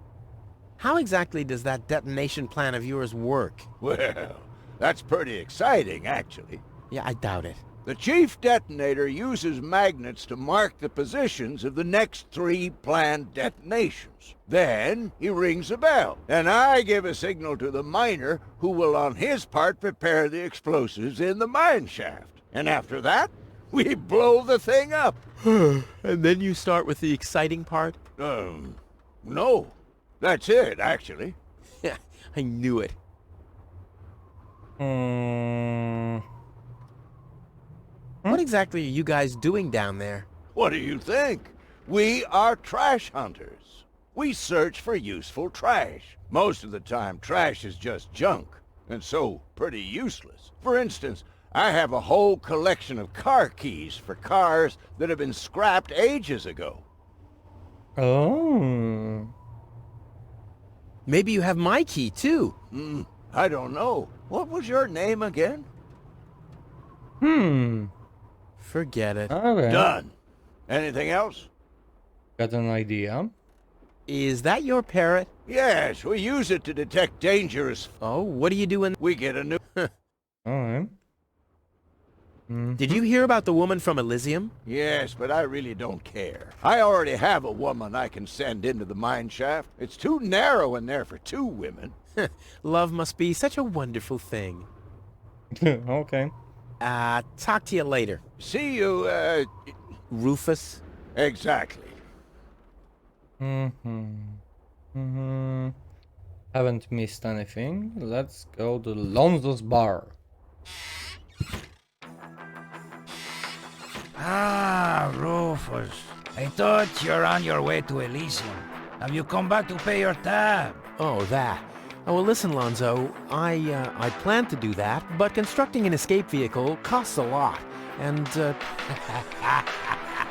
How exactly does that detonation plan of yours work? Well, that's pretty exciting, actually. Yeah, I doubt it. The chief detonator uses magnets to mark the positions of the next three planned detonations. Then he rings a bell, and I give a signal to the miner who will on his part prepare the explosives in the mine shaft. And after that, we blow the thing up. And then you start with the exciting part? Um, no. That's it, actually. Yeah, I knew it. Mm, What exactly are you guys doing down there? What do you think? We are trash hunters. We search for useful trash. Most of the time, trash is just junk, and so pretty useless. For instance, I have a whole collection of car keys for cars that have been scrapped ages ago. Oh. Maybe you have my key, too. Hmm, I don't know. What was your name again? Hmm. Forget it. Is Okay. Done. Anything else? Got an idea. that your parrot? Yes, we use it to detect dangerous. Oh, what do you do in... We get a new. Alright. Mm. Did you hear about the woman from Elysium? Yes, but I really don't care. I already have a woman I can send into the mine shaft. It's too narrow in there for two women. Love must be such a wonderful thing. okay. Uh, talk to you later. See you, uh, Rufus? exactly. Mm-hmm. Mm-hmm. Haven't missed anything. Let's go to Lonzo's bar. Ah, Rufus. I thought you're on your way to Elysium. Have you come back to pay your tab? Oh, that. Oh, well, listen, Lonzo. I, uh, I planned to do that, but constructing an escape vehicle costs a lot. And, uh,